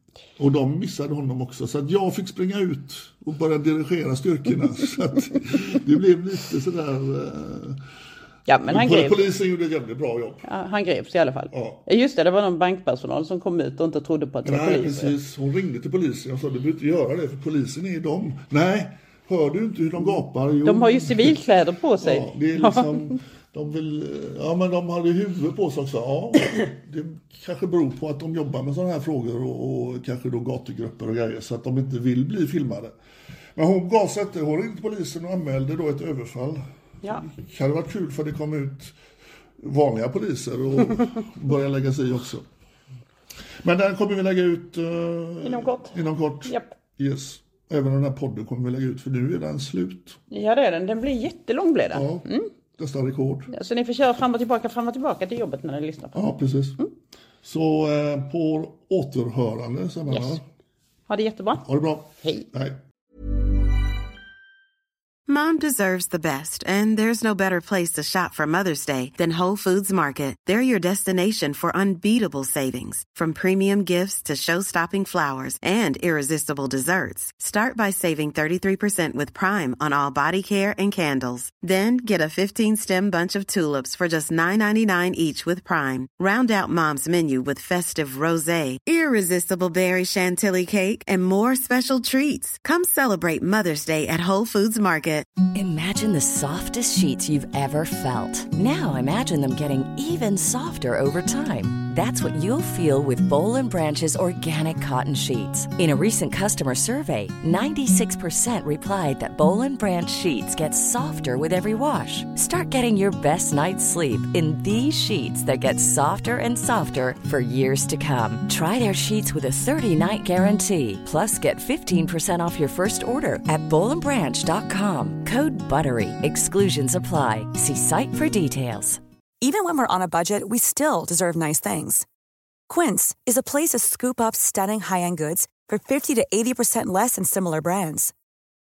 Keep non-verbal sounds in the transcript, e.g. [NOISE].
Och de missade honom också, så att jag fick springa ut och börja [LAUGHS] dirigera styrkorna. så att det blev lite sådär... Eh, Ja, men han pol- greps. polisen gjorde ett jävligt bra jobb. Ja, Han greps i alla fall. Ja. Just det, det var någon bankpersonal som kom ut och inte trodde på att det var Nej, poliser. precis. Hon ringde till polisen och sa du behöver inte göra det för polisen är ju dem. Nej, Hör du inte hur de gapar? Jo. De har ju civilkläder på Ja, sig. det är liksom, de vill, ja men de hade huvud på sig också. Ja, det kanske beror på att de jobbar med sådana här frågor och, och kanske då gatugrupper och grejer så att de inte vill bli filmade. Men hon gasade, hon ringde polisen och anmälde då ett överfall. Ja. Det hade varit kul för det kom ut vanliga poliser och [LAUGHS] började lägga sig i också. Men den kommer vi lägga ut eh, Inom kort. Inom kort. Japp. Yes. Även den här podden kommer vi lägga ut för nu är den slut. [LAUGHS] ja, det är den. Den blir jättelång blir den. Ja, nästan rekord. Så ni får köra fram och tillbaka, fram och tillbaka till jobbet när ni lyssnar på. Ja, precis. Mm. Så eh, på återhörande, Sanna. Yes. Ha det jättebra. Ha det bra. Hej. Hej. Mom deserves the best, and there's no better place to shop for Mother's Day than Whole Foods Market. They're your destination for unbeatable savings, from premium gifts to show-stopping flowers and irresistible desserts. Start by saving 33% with Prime on all body care and candles. Then get a 15-stem bunch of tulips for just $9.99 each with Prime. Round out Mom's menu with festive rosé, irresistible berry chantilly cake, and more special treats. Come celebrate Mother's Day at Whole Foods Market. Imagine the softest sheets you've ever felt. Now imagine them getting even softer over time. That's what you'll feel with Bowl and Branch's organic cotton sheets. In a recent customer survey, 96% replied that Bowl and Branch sheets get softer with every wash. Start getting your best night's sleep in these sheets that get softer and softer for years to come. Try their sheets with a 30-night guarantee. Plus, get 15% off your first order at bowlandbranch.com. Code BUTTERY. Exclusions apply. See site for details. Even when we're on a budget, we still deserve nice things. Quince is a place to scoop up stunning high-end goods for 50 to 80% less than similar brands.